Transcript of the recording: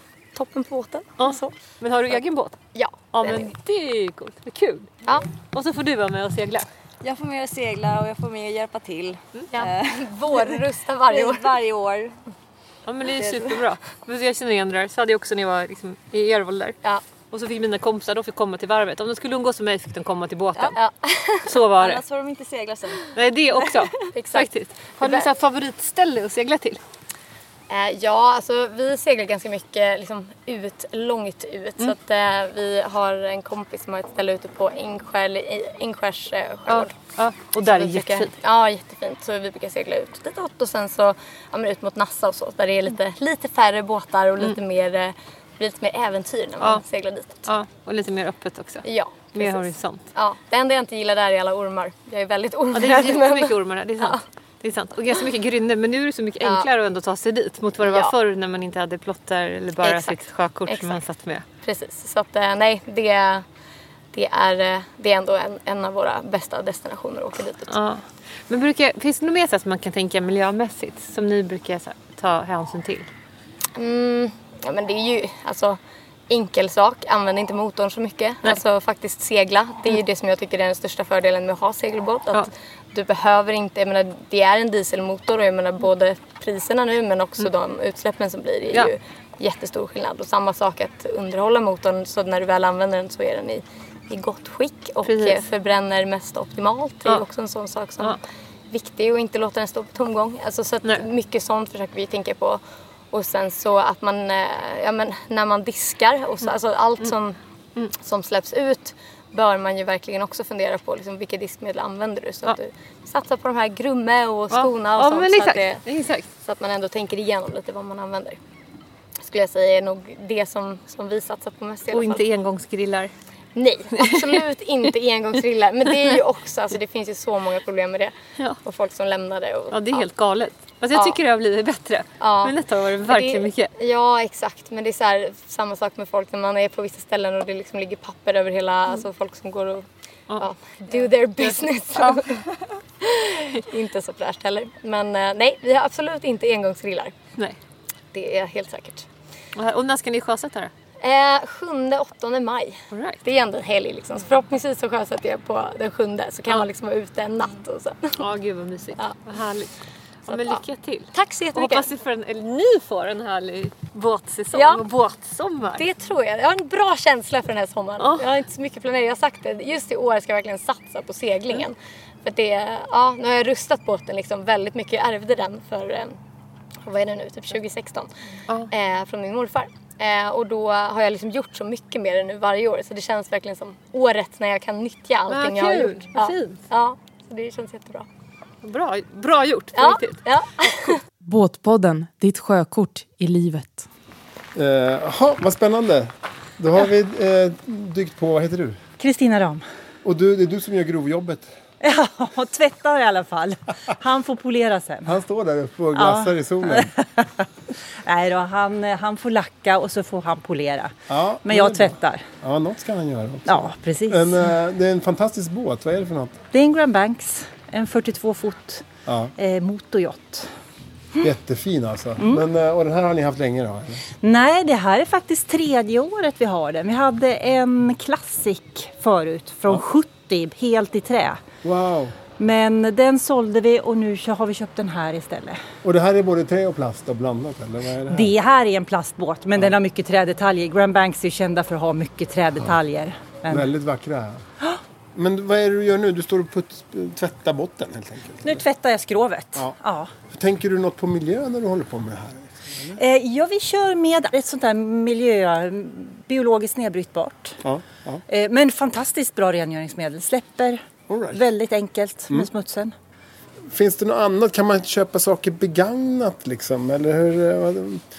toppen på båten. Ja. och Så. Men har du egen båt? Ja, Ja det är men det är ju coolt, vad kul! det. ja. Och så får du vara med och segla. Jag får med att segla och jag får med att hjälpa till. Eh, ja. Mm. Vårrusta varje år. Varje år. Ja men det är superbra. Men Jag känner igen det där, så hade jag också när jag var liksom, i er ålder. Ja. Och så fick mina kompisar, de fick komma till varvet. Om de skulle umgås med mig fick de komma till båten. Ja. Så var det. Annars får de inte segla sen. Nej det också. Exakt. Faktiskt. Har du något favoritställe att segla till? Eh, ja, alltså vi seglar ganska mycket liksom, ut, långt ut. Mm. Så att eh, vi har en kompis som har ett ställe ute på Ängskäl, i Ängskärs eh, skärgård. Ja. ja. Och där är Vi brukar- jättefint. Ja, jättefint. Så vi brukar segla ut ditåt och sen så ja, men ut mot Nassa och så där det är Mm. lite, lite färre båtar och lite mer, eh, blir lite mer äventyr när man Ja. seglar dit. Ja. Och lite mer öppet också. Ja, Mer precis. horisont. Ja, det enda jag inte gillar där är alla ormar. Jag är väldigt Ja, det är ormrädd. jättemycket ormar där, det är sant. Det är sant. Och ganska mycket grynnor men nu är det så mycket Ja. enklare att ändå ta sig dit mot vad det var Ja. förr när man inte hade plottar eller bara Exakt. sitt sjökort som Exakt. man satt med. Precis, så att eh, nej, det, det, är, eh, det är ändå en, en av våra bästa destinationer att åka ditåt. Ja. Men brukar, finns det något mer så här som man kan tänka miljömässigt som ni brukar så här, ta hänsyn till? Mm, ja, men det är ju alltså, enkel sak. Använd inte motorn så mycket. Alltså faktiskt segla. Det är ju det som jag tycker är den största fördelen med att ha segelbåt. Att Mm. Ja. Du behöver inte, jag menar, det är en dieselmotor och jag menar både priserna nu men också de utsläppen som blir. Det är Mm. Ja. ju jättestor skillnad. Och samma sak att underhålla motorn så när du väl använder den så är den i, i gott skick och Precis. eh, förbränner mest optimalt. Det är Ja. också en sån sak som Ja. viktig och inte låta den stå på tomgång. Alltså, så att mycket sånt försöker vi tänka på. Och sen så att man, eh, ja, men när man diskar, och så, Mm. alltså allt som, som släpps ut bör man ju verkligen också fundera på liksom, vilka diskmedel använder du? Så att du satsar på de här Grumme och skorna och Ja, sånt. men så, att exakt, så att man ändå tänker igenom lite vad man använder. Skulle jag säga är nog det som, som vi satsar på mest i alla Och fall. inte engångsgrillar. Nej, absolut inte engångsgrillar. Men det är ju också, alltså det finns ju så många problem med det. Och folk som lämnar det. Och, Ja, det är helt galet. Alltså, jag Ja. tycker det har blivit bättre. Ja. Men detta var det Men verkligen mycket. Ja, exakt. Men det är så här, samma sak med folk när man är på vissa ställen och det liksom ligger papper över hela, alltså folk som går och ja. do their business. inte så fräscht heller. Men eh, nej, vi har absolut inte engångsgrillar. Nej. Det är helt säkert. Och när ska ni sjösätta då? Eh, 7-8 maj. Det är ändå en helg liksom. Så förhoppningsvis så sjösätter jag på den sjunde så kan man liksom vara ute en natt och så. Ja, gud vad mysigt. Vad härligt. Så Ja, att, men ja. lycka till. Tack så Och jättemycket. hoppas ni får en, eller ni får en härlig båtsäsong Ja. och båtsommar. Det tror jag. Jag har en bra känsla för den här sommaren. Ja. Jag har inte så mycket planering. Jag har sagt det. Just i år ska jag verkligen satsa på seglingen. För att det, ja, nu har jag rustat båten liksom väldigt mycket. Jag ärvde den för, eh, vad är det nu, typ 2016. Eh, från min morfar. Eh, och då har jag liksom gjort så mycket med den nu varje år. Så det känns verkligen som året när jag kan nyttja allting jag har Ah, kul. gjort. Vad Ja. fint. Ja, så det känns jättebra. Bra, bra gjort, på Ja, riktigt. ja. Båtpodden, ditt sjökort i livet. Eh, Jaha, vad spännande. Då har vi eh, dykt på, vad heter du? Kristina Ram. Och du, det är du som gör grovjobbet. Och tvättar i alla fall. Han får polera sen. Han står där uppe och glassar Ja. i solen. Nej då, han, han får lacka och så får han polera. Ja, Men det jag är bra. tvättar. Ja, något ska han göra också. Ja, precis. Men, eh, det är en fantastisk båt. Vad är det för något? Det är en Grand Banks, en 42 fot Ja. eh, motorjott. Mm. Jättefin alltså. Men, eh, och den här har ni haft länge då? Eller? Nej, det här är faktiskt tredje året vi har den. Vi hade en klassik förut från 70, helt i trä. Wow! Men den sålde vi och nu kö- har vi köpt den här istället. Och det här är både trä och plast och blandat eller? Vad är det här? Det här är en plastbåt men den har mycket trädetaljer. Grand Banks är kända för att ha mycket trädetaljer. Men Väldigt vackra. Men vad är det du gör nu? Du står och putt, tvättar botten helt enkelt. nu tvättar jag skrovet. Ja. Ja. Tänker du något på miljön när du håller på med det här? Eh, ja, vi kör med ett sånt där miljö, biologiskt nedbrytbart. Ja. ja. Eh, men fantastiskt bra rengöringsmedel. Släpper väldigt enkelt Mm. med smutsen. Finns det något annat? Kan man köpa saker begagnat liksom? Eller hur? eh, vad-